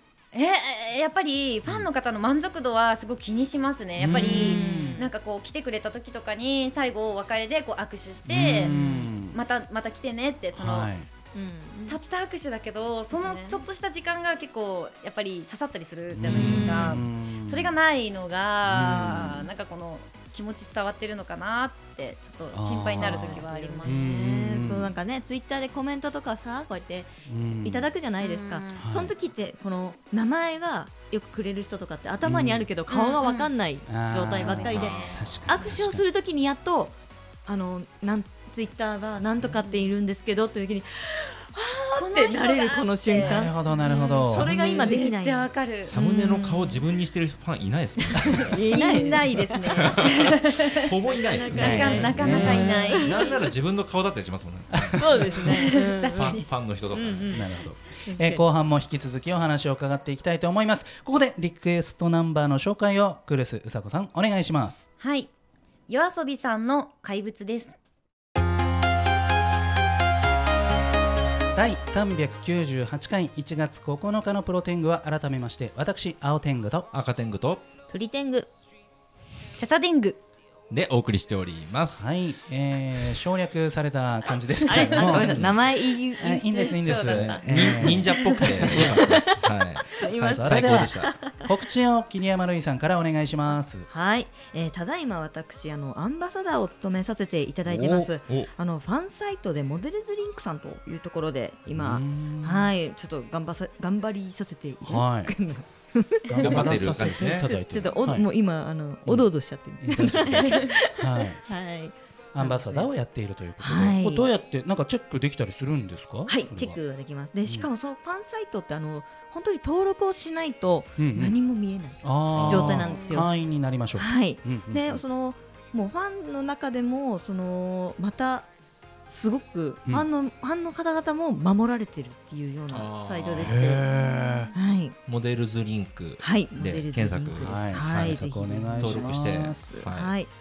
えやっぱりファンの方の満足度はすごく気にしますね。やっぱりうんなんかこう来てくれた時とかに最後お別れでこう握手してうんまたまた来てねってそのはいうんたった握手だけどそのちょっとした時間が結構やっぱり刺さったりするじゃうないですか。んそれがないのがうなんかこの気持ち伝わってるのかなってちょっと心配になる時はありますう。んねそうなんかねツイッターでコメントとかさこうやっていただくじゃないですか、うんはいその時ってこの名前がよくくれる人とかって頭にあるけど顔が分かんない状態ばっかりで握手をするる時にやっとあのなんツイッターがなんとかっているんですけどっていう時にこってなれるこの瞬なる間ほどなるほどそれが今できめなっいちゃわかる。サムネの顔自分にしてるファンいないですもん いいないないですね。ね。ほぼいないですよなね。かなかなかいない。なんなら自分の顔だったりしますもんね。そうです ねうん確フかァンにファンの人とかね。うんうんなるほど確かえにー後半も引き続きお話を伺っていきたいと思いますここでリクエストナンバーの紹介をクルスうさこさんお願いしますはい。夜遊びさんの怪物です。第398回1月9日のプロテングは改めまして私青天狗と赤天狗と鳥天狗チャチャデング。でお送りしております。はい、えー省略された感じですけあれれどあもごめんなさい名前言いあいいんですいいんですそうだっえに ー忍者っぽくて良かったです。はい。今最高でした。告知を桐山るいさんからお願いしますはい、えー、ただいま私あのアンバサダーを務めさせていただいてますおおあのファンサイトでモデルズリンクさんというところで今はいちょっと頑張さ頑張りさせていただはいく ち頑張ってる感じですねいただいょてるっとお、はいもう今あのおどおどしちゃってる、 はいはいアンバサダーをやっているということで、はいこれどうやってなんかチェックできたりするんですか？はいそれチェックができますでしかもそのファンサイトってあの本当に登録をしないとうんうん何も見えない、あー状態なんですよ会員になりましょう。はいうんうんでそのもうファンの中でもそのまたすごくファンの、ファンの方々も守られてるっていうようなサイトでしへてーはいモデルズリンクはいでモデルズ検索リンクですはいはい検索おぜひ願いし登録ましてす。はいはい